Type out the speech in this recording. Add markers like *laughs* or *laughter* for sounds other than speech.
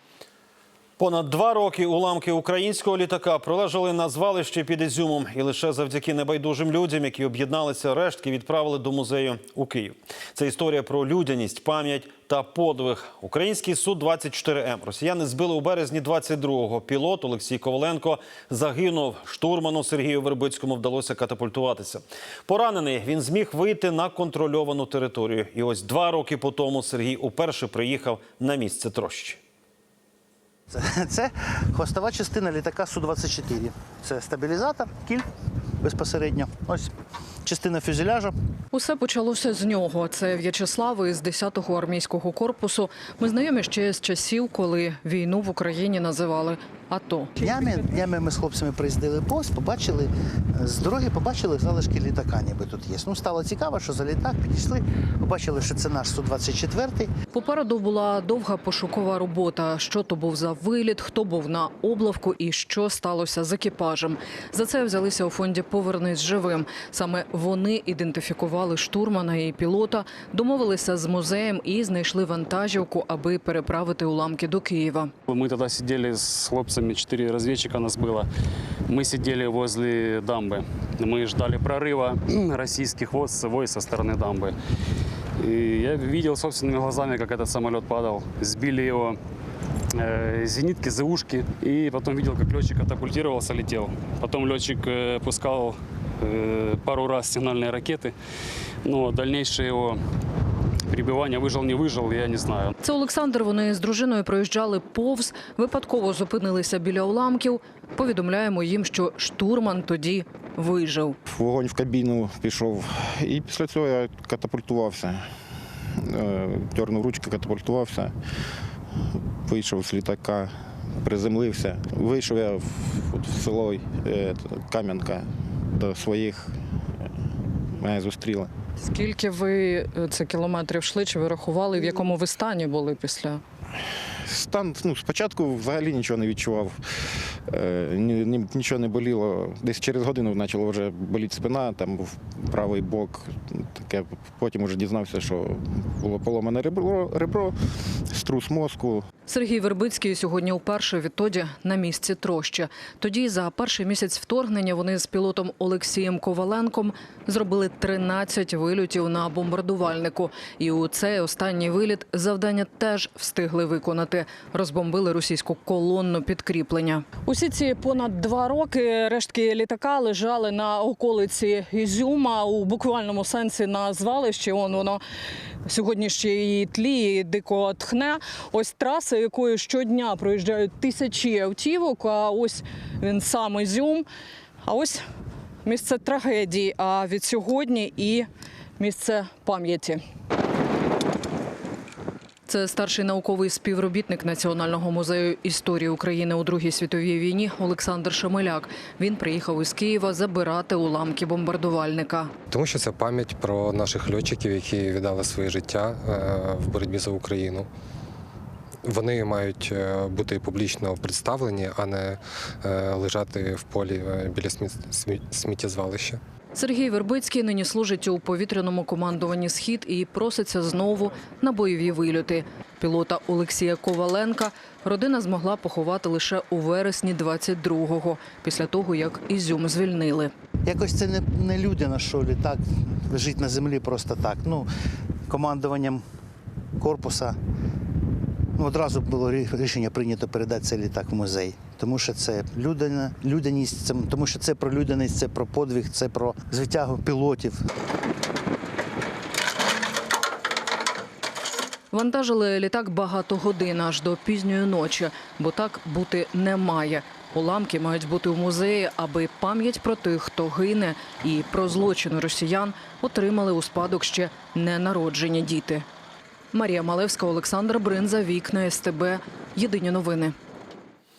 Понад два роки уламки українського літака пролежали на звалищі під Ізюмом, і лише завдяки небайдужим людям, які об'єдналися, рештки відправили до музею у Київ. Це історія про людяність, пам'ять та подвиг. Український суд 24 м Росіяни збили у березні 22-го. Пілот Олексій Коваленко загинув. Штурману Сергію Вербицькому вдалося катапультуватися. Поранений він зміг вийти на контрольовану територію. І ось два роки по тому Сергій уперше приїхав на місце трощі. Це, *laughs* це хвостова частина літака Су-24. Це стабілізатор, кіль безпосередньо. Ось частина фюзеляжу. Усе почалося з нього. Це В'ячеслав із 10-го армійського корпусу. Ми знайомі ще з часів, коли війну в Україні називали АТО. Днями, днями ми з хлопцями приїздили пост, побачили е, з дороги, побачили залишки літака, ніби тут є. Ну стало цікаво, що за літак підійшли, побачили, що це наш Су-24. Попереду була довга пошукова робота. Що то був за виліт, хто був на облавку і що сталося з екіпажем. За це взялися у фонді Повернись живим. Саме вони ідентифікували штурмана і пілота, домовилися з музеєм і знайшли вантажівку, аби переправити уламки до Києва. Ми тоді сиділи з хлопцями, чотири розвідчика нас було. Ми сиділи возле дамби. Ми чекали прориву російських войск зі сторони дамби. І я бачив собственными глазами, як цей самоліт падав. Збили його. Е, зенитки, ЗУшки. И потом видел, как летчик атакультировался, летел. Потім льотчик е, пускав. Е, пару раз сигнальные ракеты, но дальнейшее его прибивання вижив, не вижив, я не знаю. Це Олександр. Вони з дружиною проїжджали повз, випадково зупинилися біля уламків. Повідомляємо їм, що штурман тоді вижив. Вогонь в кабіну пішов, і після цього я катапультувався. Е, дернув ручки, катапультувався, вийшов з літака, приземлився. Вийшов я в село е, Кам'янка до своїх. е, Мене зустріли. Скільки ви е, це кілометрів йшли? Чи ви рахували, в якому ви стані були після? Стан ну, спочатку взагалі нічого не відчував, нічого не боліло. Десь через годину почала вже боліти спина, там був правий бок. Таке. Потім вже дізнався, що було поломане ребро, ребро струс мозку. Сергій Вербицький сьогодні вперше відтоді на місці трощі. Тоді за перший місяць вторгнення вони з пілотом Олексієм Коваленком зробили 13 вильотів на бомбардувальнику. І у цей останній виліт завдання теж встигли виконати. Розбомбили російську колонну підкріплення. У Усі ці понад два роки рештки літака лежали на околиці Ізюма у буквальному сенсі на звалищі. Он воно сьогодні ще і тліє, і дико тхне. Ось траса, якою щодня проїжджають тисячі автівок. А ось він сам Ізюм. А ось місце трагедії. А від сьогодні і місце пам'яті. Це старший науковий співробітник Національного музею історії України у Другій світовій війні Олександр Шамиляк. Він приїхав із Києва забирати уламки бомбардувальника. Тому що це пам'ять про наших льотчиків, які віддали своє життя е, в боротьбі за Україну. Вони мають е, бути публічно представлені, а не е, лежати в полі біля сміттєзвалища. Сергій Вербицький нині служить у повітряному командуванні Схід і проситься знову на бойові вильоти. Пілота Олексія Коваленка родина змогла поховати лише у вересні 22-го, після того як Ізюм звільнили. Якось це не, не людина, що літак лежить на землі просто так. Ну, командуванням корпуса ну, одразу було рі- рішення прийнято передати цей літак в музей. Тому що це людина, людяність, це, тому що це про людяність, це про подвиг, це про звитягу пілотів. Вантажили літак багато годин аж до пізньої ночі, бо так бути не має. Уламки мають бути у музеї, аби пам'ять про тих, хто гине, і про злочини росіян отримали у спадок ще ненароджені діти. Марія Малевська, Олександр Бринза, вікна СТБ. Єдині новини.